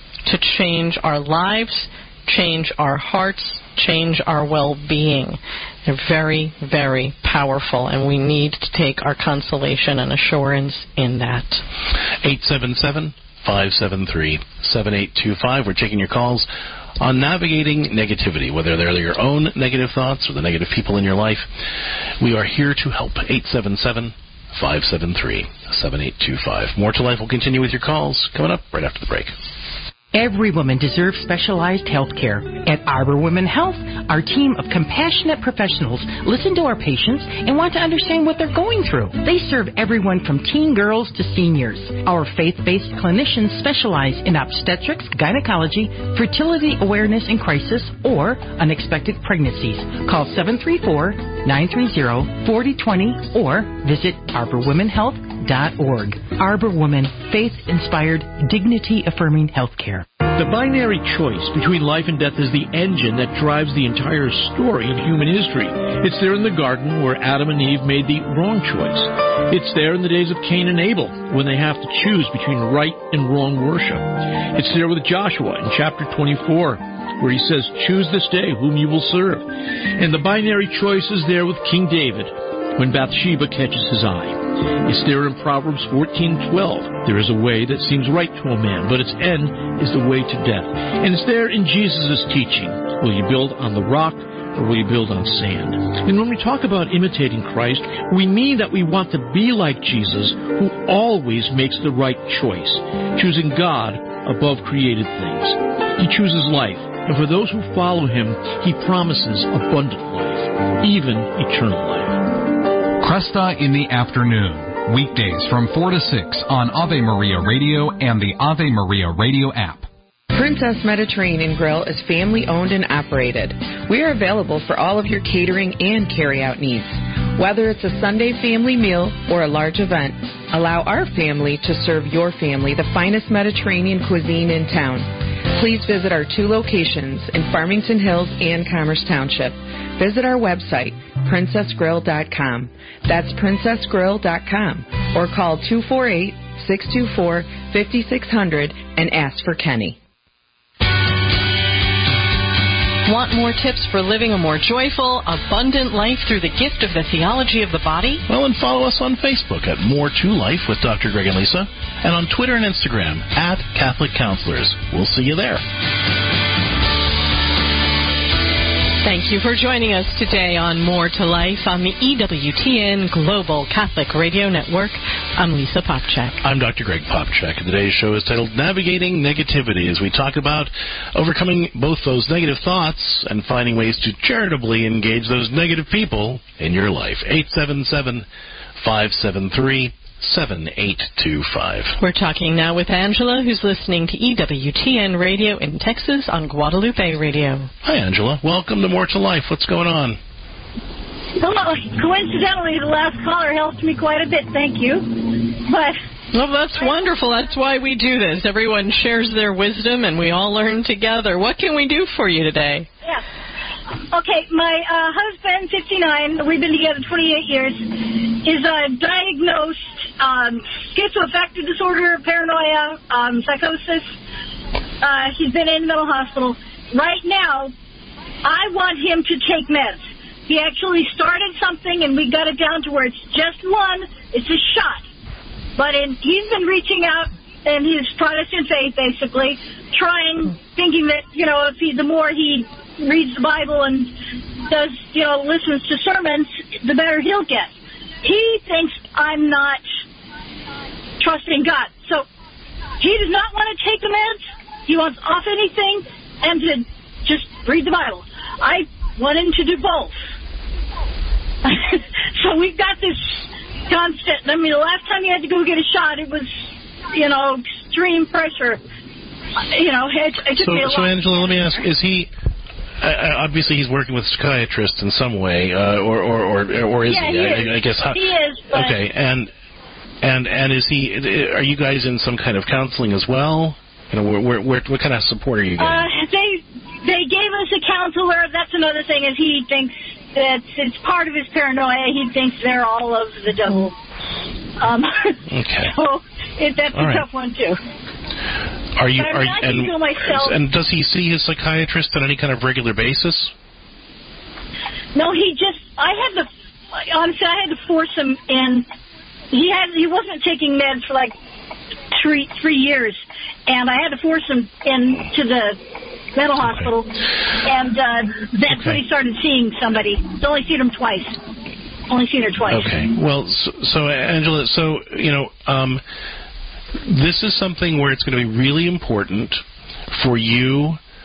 to change our lives, change our hearts, change our well being. They're very, very powerful, and we need to take our consolation and assurance in that. 877 573 7825. We're taking your calls on navigating negativity, whether they're your own negative thoughts or the negative people in your life. We are here to help. 877 573 7825. More to Life will continue with your calls coming up right after the break. Every woman deserves specialized health care. At Arbor Women Health, our team of compassionate professionals listen to our patients and want to understand what they're going through. They serve everyone from teen girls to seniors. Our faith-based clinicians specialize in obstetrics, gynecology, fertility awareness and crisis, or unexpected pregnancies. Call 734-930-4020 or visit arborwomenhealth.org. Arbor Women, faith-inspired, dignity-affirming healthcare. The binary choice between life and death is the engine that drives the entire story of human history. It's there in the garden where Adam and Eve made the wrong choice. It's there in the days of Cain and Abel when they have to choose between right and wrong worship. It's there with Joshua in chapter 24 where he says, Choose this day whom you will serve. And the binary choice is there with King David when Bathsheba catches his eye. It's there in Proverbs 14:12. There is a way that seems right to a man, but its end is the way to death. And it's there in Jesus' teaching. Will you build on the rock or will you build on sand? And when we talk about imitating Christ, we mean that we want to be like Jesus, who always makes the right choice, choosing God above created things. He chooses life, and for those who follow him, he promises abundant life, even eternal life. Kresta in the afternoon, weekdays from 4 to 6 on Ave Maria Radio and the Ave Maria Radio app. Princess Mediterranean Grill is family owned and operated. We are available for all of your catering and carry-out needs. Whether it's a Sunday family meal or a large event, allow our family to serve your family the finest Mediterranean cuisine in town. Please visit our two locations in Farmington Hills and Commerce Township. Visit our website, princessgrill.com. That's princessgrill.com. Or call 248 624 5600 and ask for Kenny. Want more tips for living a more joyful, abundant life through the gift of the theology of the body? Well, and follow us on Facebook at More to Life with Dr. Greg and Lisa, and on Twitter and Instagram at Catholic Counselors. We'll see you there. Thank you for joining us today on More to Life on the EWTN Global Catholic Radio Network. I'm Lisa Popcak. I'm Dr. Greg Popcak, and today's show is titled Navigating Negativity as we talk about overcoming both those negative thoughts and finding ways to charitably engage those negative people in your life. 877 573 7825. We're talking now with Angela, who's listening to EWTN Radio in Texas on Guadalupe Radio. Hi, Angela. Welcome to More to Life. What's going on? Hello. Coincidentally, the last caller helped me quite a bit. Thank you. But well, that's wonderful. That's why we do this. Everyone shares their wisdom, and we all learn together. What can we do for you today? Yeah. Okay, my uh, husband, 59, we've been together 28 years, is uh, diagnosed um, schizoaffective disorder, paranoia, um, psychosis. Uh, he's been in the mental hospital. Right now, I want him to take meds. He actually started something, and we got it down to where it's just one. It's a shot. But in, he's been reaching out in his Protestant faith, basically, trying, thinking that, you know, if he, the more he reads the Bible and does, you know, listens to sermons, the better he'll get. He thinks I'm not trusting God. So he does not want to take the meds. He wants off anything and to just read the Bible. I want him to do both. so we've got this constant. I mean, the last time he had to go get a shot, it was, you know, extreme pressure. You know, it, it took so, so. Angela, let me ask: Is he? Uh, obviously, he's working with psychiatrists in some way, uh, or, or or or is yeah, he? he I, is. I guess. How, he is. Okay, and and and is he? Are you guys in some kind of counseling as well? You know, where, where, where what kind of support are you getting? Uh, they they gave us a counselor. That's another thing is he thinks that it's part of his paranoia. He thinks they're all of the devil. Um, okay. so it, that's All a right. tough one too. Are you? But I Are I and myself- and does he see his psychiatrist on any kind of regular basis? No, he just. I had to. Honestly, I had to force him in. He had. He wasn't taking meds for like three three years, and I had to force him into the mental hospital, and uh, that's when he started seeing somebody. He's only seen him twice. Only seen her twice. Okay. Well, so, so Angela, so you know, um, this is something where it's going to be really important for you